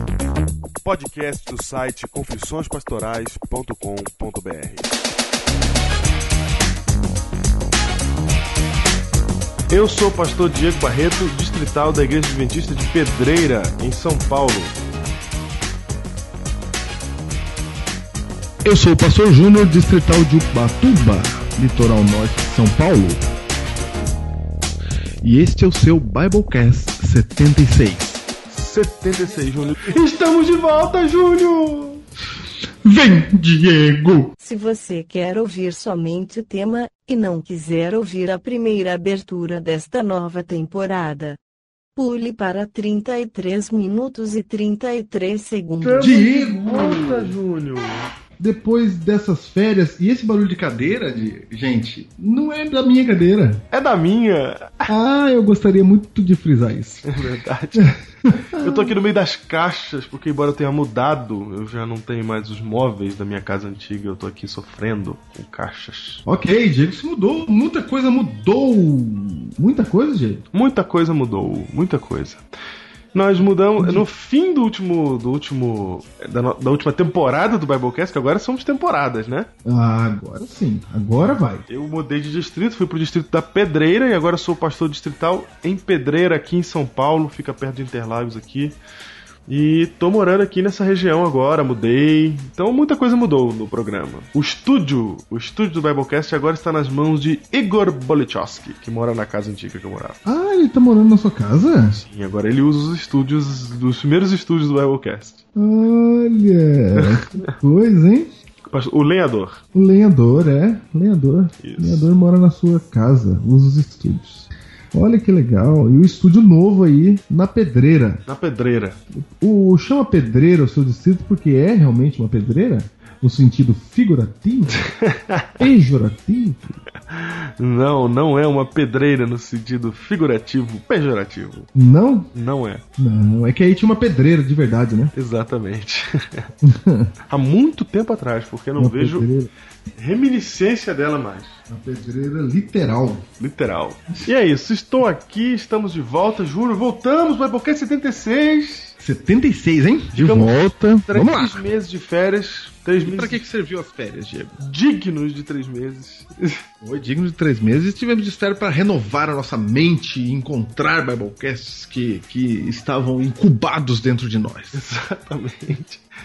Podcast do site confissõespastorais.com.br. Eu sou o pastor Diego Barreto, distrital da Igreja Adventista de Pedreira, em São Paulo. Eu sou o pastor Júnior, distrital de Ubatuba, litoral norte de São Paulo. E este é o seu Biblecast 76. 76, Júnior. Estamos de volta, Júnior! Vem, Diego! Se você quer ouvir somente o tema, e não quiser ouvir a primeira abertura desta nova temporada, pule para 33 minutos e 33 Diego! segundos. Diego! De volta, Júnior! Depois dessas férias, e esse barulho de cadeira, Di- gente, não é da minha cadeira. É da minha! Ah, eu gostaria muito de frisar isso. É verdade. Eu tô aqui no meio das caixas, porque embora eu tenha mudado, eu já não tenho mais os móveis da minha casa antiga, eu tô aqui sofrendo com caixas. Ok, Diego se mudou. Muita coisa mudou. Muita coisa, Diego. Muita coisa mudou, muita coisa. Nós mudamos no fim do último do último da, no- da última temporada do Biblecast, que agora somos temporadas, né? Ah, agora sim. Agora vai. Eu mudei de distrito, fui pro distrito da Pedreira e agora sou pastor distrital em Pedreira, aqui em São Paulo, fica perto de Interlagos aqui. E tô morando aqui nessa região agora, mudei. Então muita coisa mudou no programa. O estúdio, o estúdio do Biblecast agora está nas mãos de Igor Bolichowski, que mora na casa antiga que eu morava. Ah, ele tá morando na sua casa? E agora ele usa os estúdios, dos primeiros estúdios do Biblecast. Olha, que coisa, hein? O lenhador. O lenhador, é. Lenhador. Isso. Lenhador mora na sua casa, usa os estúdios. Olha que legal. E o estúdio novo aí, na pedreira. Na pedreira. O chama pedreira o seu distrito porque é realmente uma pedreira? No sentido figurativo? pejorativo? Não, não é uma pedreira no sentido figurativo, pejorativo. Não? Não é. Não, é que aí tinha uma pedreira de verdade, né? Exatamente. Há muito tempo atrás, porque eu não uma vejo pedreira, reminiscência dela mais. uma pedreira literal. Literal. E é isso, estou aqui, estamos de volta, juro. Voltamos, vai porque 76. 76, hein? De Ficamos volta. Três Vamos lá. meses de férias. Três meses serviu as férias, Diego? dignos de três meses. Foi digno de três meses. Tivemos de espera para renovar a nossa mente e encontrar Biblecasts que, que estavam incubados dentro de nós. Exatamente.